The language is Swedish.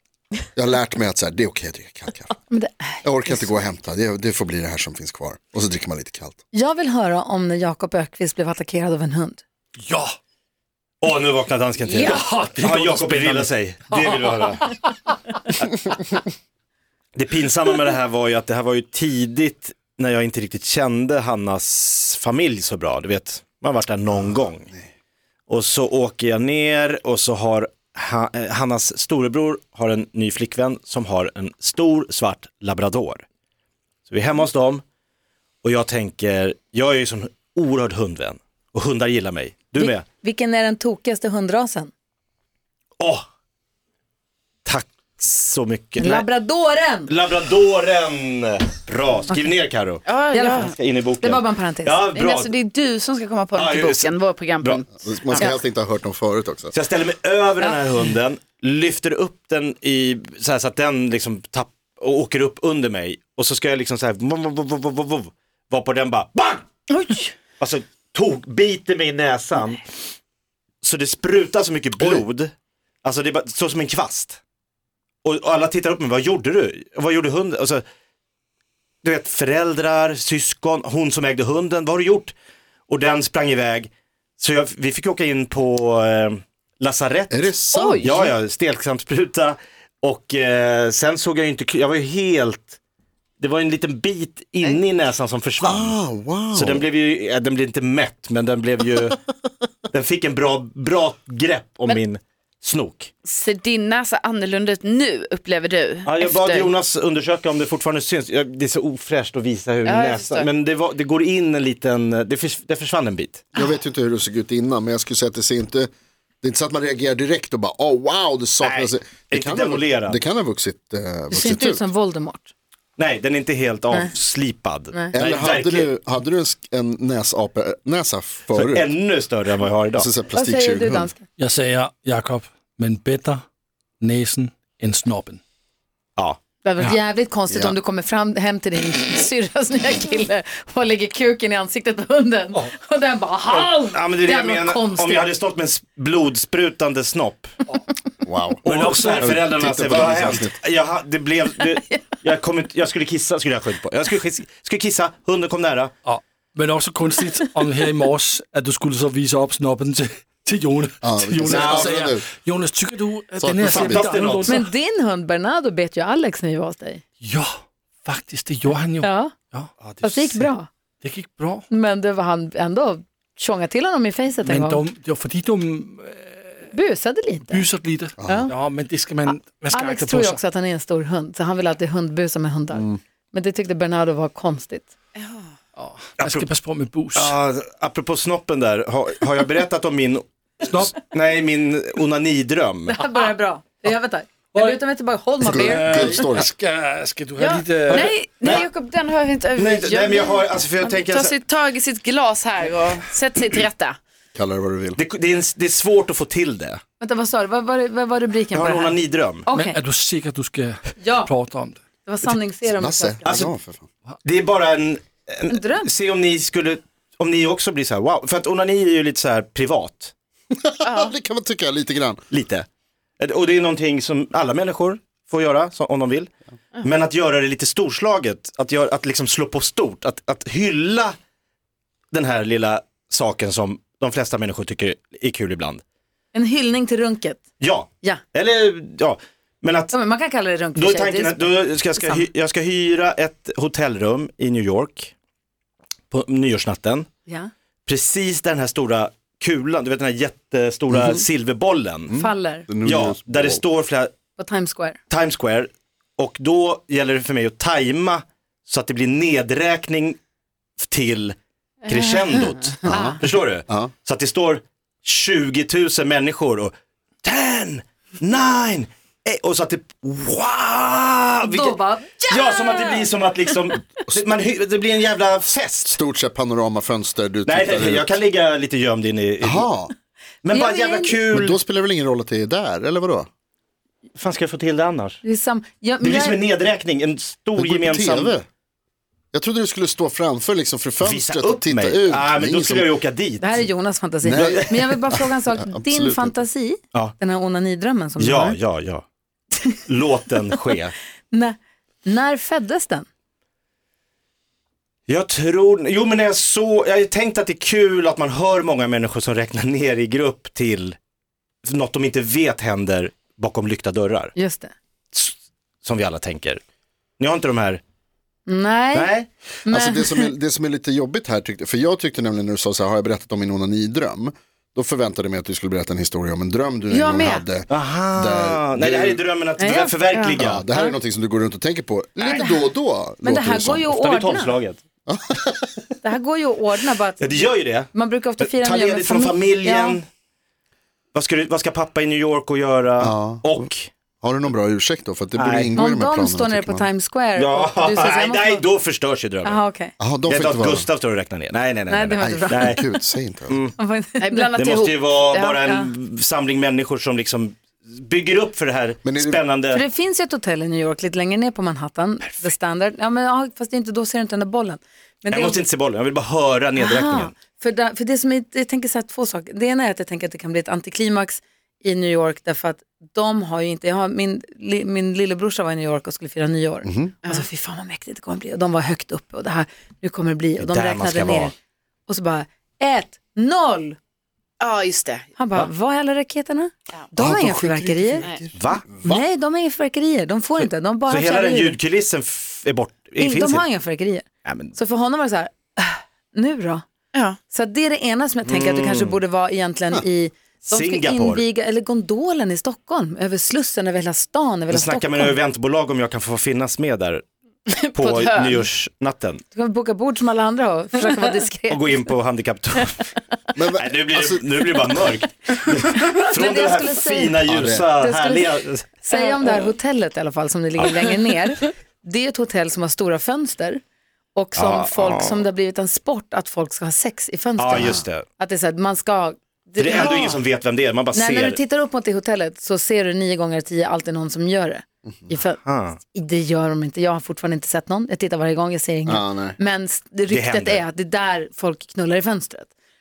Jag har lärt mig att så här, det är okej att dricka kallt kaffe. Men det, Jag orkar inte gå och hämta, det, det får bli det här som finns kvar. Och så dricker man lite kallt. jag vill höra om när Jakob Ökvist blev attackerad av en hund. Ja! Åh, nu vaknar dansken till. Ja, det Har låter Jakob spännande. inrillat sig? Det vill vi höra. Det pinsamma med det här var ju att det här var ju tidigt när jag Ah, inte riktigt kände Hannas familj så bra. Du vet, man har varit där någon gång. Och så åker jag ner och så har ha, eh, Hannas storebror har en ny flickvän som har en stor svart labrador. Så vi är hemma hos dem och jag tänker, jag är ju sån oerhörd hundvän och hundar gillar mig. Du med? Vilken är den tokigaste hundrasen? Åh! Tack så mycket. Labradoren! Labradoren! Bra, skriv ner Karo. Ja, I alla ja. fall. Ska in i boken. Det var bara en parentes. Ja, Nej, men bra. alltså, det är du som ska komma på Ja, något i just det. boken, vår programpunkt. Man ska helst inte ha hört dem förut också. Så jag ställer mig över den här hunden, lyfter upp den i, så, här, så att den liksom tapp, och åker upp under mig. Och så ska jag liksom så här, vov, vov, vov, vov, vov, vov, varpå den bara, bang! Oj! Alltså tog, biter mig i näsan. Så det sprutar så mycket blod. Alltså det är bara, så som en kvast. Och, och alla tittar upp på mig, vad gjorde du? Vad gjorde hunden? Och så, du vet föräldrar, syskon, hon som ägde hunden, vad har du gjort? Och den sprang iväg. Så jag, vi fick åka in på eh, lasarett. Är det sant? Oj. Ja, ja, stelkrampsspruta. Och eh, sen såg jag ju inte, jag var ju helt, det var ju en liten bit inne i näsan som försvann. Ah, wow. Så den blev ju, ja, den blev inte mätt men den blev ju, den fick en bra, bra grepp om min snok. Ser din näsa annorlunda ut nu, upplever du? Ja, jag efter- bad Jonas undersöka om det fortfarande syns, Ja, det är så ofräscht att visa hur Ja, jag näsan, förstår. men det, var, det går in en liten, det, förs, det försvann en bit. Jag vet ju inte hur det såg ut innan, men jag skulle säga att det ser inte, det är inte så att man reagerar direkt och bara, oh wow, det saknas. Nej, det, inte kan ha, demolera. det kan ha vuxit, Du eh, ser vuxit inte ut ut. som Voldemort. Nej, den är inte helt avslipad. Nej. Eller hade verkligen. du, hade du en, sk- en näsapenäsa Så förut? ännu större än vad jag har idag. Alltså så här Vad säger du plastiktjuven. danska? Jeg säger, Jakob, men bättre näsen än snoppen. Ja. Det hade varit jävligt konstigt Ja. om du kommer fram, hem till din syrras nya kille och lägger kuken i ansiktet på hunden. Och den bara halv! ja, men det är det jag hade varit menar. Om konstigt. jag hade stått med en s- blodsprutande snopp Wow. Men också när föräldrarna Titta säger, på vad har det hänt? Jag, ha- det blev, det, jag, kom inte, jag skulle kissa, skulle jag skjuta på. Jag skulle, skis- skulle kissa, hunden kom nära. Ja. Men också konstigt om her i morges, at du skulle så vise op snoppen til, til Jonas. Ja, til vi kan Jonas, se og det sagde, nu. Jonas, tycker du, at Så den her fantastisk ser lidt det er anderledes? noget. ud?" Men din hund Bernardo bet ju Alex när vi var hos dig. Ja, faktisk, det gjorde han jo. Ja, Ja. fast det gick bra. Det gik bra. Men det var han ändå tjongade till honom i facet en Men gång. de, det var fordi, de Busade lite. byser lidt. Ja. Ja, men det skal man, man skal Alex akta tror på ju sig. också att han är en stor hund, så han vill alltid hundbusa med hundar. Mm. Men det tyckte Bernardo var konstigt. Man skal passe på med bus. Ja, apropå snoppen där, har, har jag berättat om min, Snop. nej min onanidröm? Det här börjar bra. Jag väntar. Jag lutar mig tillbaka. Hold my beer. Good story. Skal, skal du have Ja. lidt... øh, Nej, nej Jakob, den har vi inte Nej, nej, men jag har, alltså för jag Han tänker, tar alltså, sitt tag i sitt glas här och sätter sig till rätta. Kalla det vad du vill. det, det, är en, det är svårt att få till det. Vänta, vad sa du? Vad var, vad var rubriken Jag på har det en här? onanidröm. Okej, Men er du sikker, du skal ja. prate om det? Det var sanningsserum. Lasse, Alltså- ja, för fan. Det är bara en, En dröm. se om ni skulle, om ni också blir så här, wow, för att onani är ju lite så här privat, det kan man tycka lite grann. lite. Och det är någonting som alla människor får göra så, om de vill. Men att göra det lite storslaget, att, göra, att liksom slå på stort, att, att hylla den här lilla saken som de flesta människor tycker är kul ibland. En hyllning till runket. Ja, Ja, eller ja, men att ja men man kan kalla det runk. då för är sig. tanken Det är- att då ska jag, ska, hy, jag ska hyra ett hotellrum i New York på nyårsnatten. Ja. Precis där den här stora kulan, du vet den här jättestora Mhm. silverbollen. Mm. Faller Ja, där det står flera på Times Square. Times Square och då gäller det för mig att tajma så att det blir nedräkning till crescendot. Förstår du? Ja. Så att det står 20 000 människor och 10, 9, eh, och så att det, wow! Då bara, Ja, som att det blir som att liksom, man, hy- det blir en jävla fest. Stort sett panoramafönster, du Nej, tittar nej, ut. jag kan ligga lite gömd in i, i Jaha, men bara Jag jävla vill- men kul. då spelar det väl ingen roll att det är där, eller vadå? Hur fan ska jag få till det annars? det är sam... ja, Det men blir som en jag... nedräkning, en stor Det går på gemensam... tv. Jag trodde du skulle stå framför liksom för Visa fönstret och upp titta mig. Nej, ut. Det är men då ingen skulle jag ju åka dit. Det här är Jonas fantasi. Nej. Men jag vill bara fråga en sak. Din inte. fantasi, Ja. den här onanidrömmen som du Ja, har. ja, ja. Låt den ske. När, när föddes den? Jag tror, jo men när jag såg, jag har ju tänkt att det är kul att man hör många människor som räknar ner i grupp till något de inte vet händer bakom lyckta dörrar, Just det. som vi alla tänker. Ni har inte de här, Nej. nej? Men... Alltså det som, är, det som är lite jobbigt här, tyckte, för jag tyckte nämligen när du sa så här, har jag berättat om min onanidröm? Då förväntade jag mig att du skulle berätta en historia om en dröm du en Jag gång med. hade. Aha, Där nej det här du- är drömmen att Nej, jag- förverkliga. Ja, det här är någonting som du går runt och tänker på lite då och då. Men det låter här som. går ju att Ofta vid ordna. tolvslaget. Det här går ju att ordna bara att Ja det gör ju det. man brukar ofta fira Ta nyår med ledigt från famil- familjen. Ja. Vad, ska du, vad ska pappa i New York och göra? Ja. Och? Har du någon bra ursäkt då? För att det borde Nej. ingå i de Om här planerna. de står nere tycker på man. Times Square Ja, och du säger så här, nej, jag måste nej gå- då förstörs ju drömmen. Jaha, okej. Jaha, de Det får är inte inte att vara. Gustav står och räknar ner. Nej, nej, nej. Nej, det var nej. Mm. inte bra. nej. Gud, säg inte. Nej, blanda Det till ihop. måste ju vara Ja, bara en samling människor som liksom bygger upp för det här Men är det- För spännande. det finns ju ett hotell i New York lite längre ner på Manhattan, The Standard. Ja, men, ja, fast det är inte, då ser du inte den där bollen. Men Jag måste inte se bollen, jag vill bara höra Aha, nedräkningen. för, där, för det som är, jag tänker så här två saker. Det ena är att jag tänker att det kan bli ett antiklimax i New York därför att de har ju inte, jag har, min, li, min lillebrorsa var i New York och skulle fira nyår. Mhm. Alltså fy fan vad mäktigt det kommer bli och de var högt uppe och det här, nu kommer det bli och de där man räknade ska ner. vara. Och så bara, ett, noll! Ja, just det. Han bara, var är alla raketerna? De har inga fyrverkerier. Va? Nej, de har inga fyrverkerier, de får inte, de bara Så hela kör den i. ljudkulissen f- är bort? In- finns De inte? har inga fyrverkerier. Nej, men, Så för honom var det så här, "Ah, nu då? Ja. Så att det är det ena som jag tänker att det kanske borde vara egentligen i de ska Mm. Singapore. inviga, eller gondolen i Stockholm, över Slussen, över hela stan, över jag hela snackar Stockholm. med några eventbolag om jag kan få finnas med där på, På ett hörn. nyårsnatten Du kan boka bord som alla andra och försöka vara diskret. och gå in på handikapptour. Men, va- Nej, nu blir, alltså, det, nu blir det bara mörkt. Från det det jag här skulle säga- fina, ljusa, Det skulle- härliga... Säga om det här hotellet i alla fall som det ligger längre ner. Det är ett hotell som har stora fönster och som Ah, folk, som det har blivit en sport att folk ska ha sex i fönstren. Ja, Ah, just det. Att det är så att man ska... För det är ändå Ja. ingen som vet vem det är, man bara Nej, när ser. du tittar upp mot det hotellet så ser du nio gånger av tio alltid någon som gör det. I fö- Ah. Aha. det gör de inte, jag har fortfarande inte sett någon. Jag tittar varje gång, jag ser ingen. Ja, nej. Men s- det ryktet händer. är att det är där folk knullar i fönstret.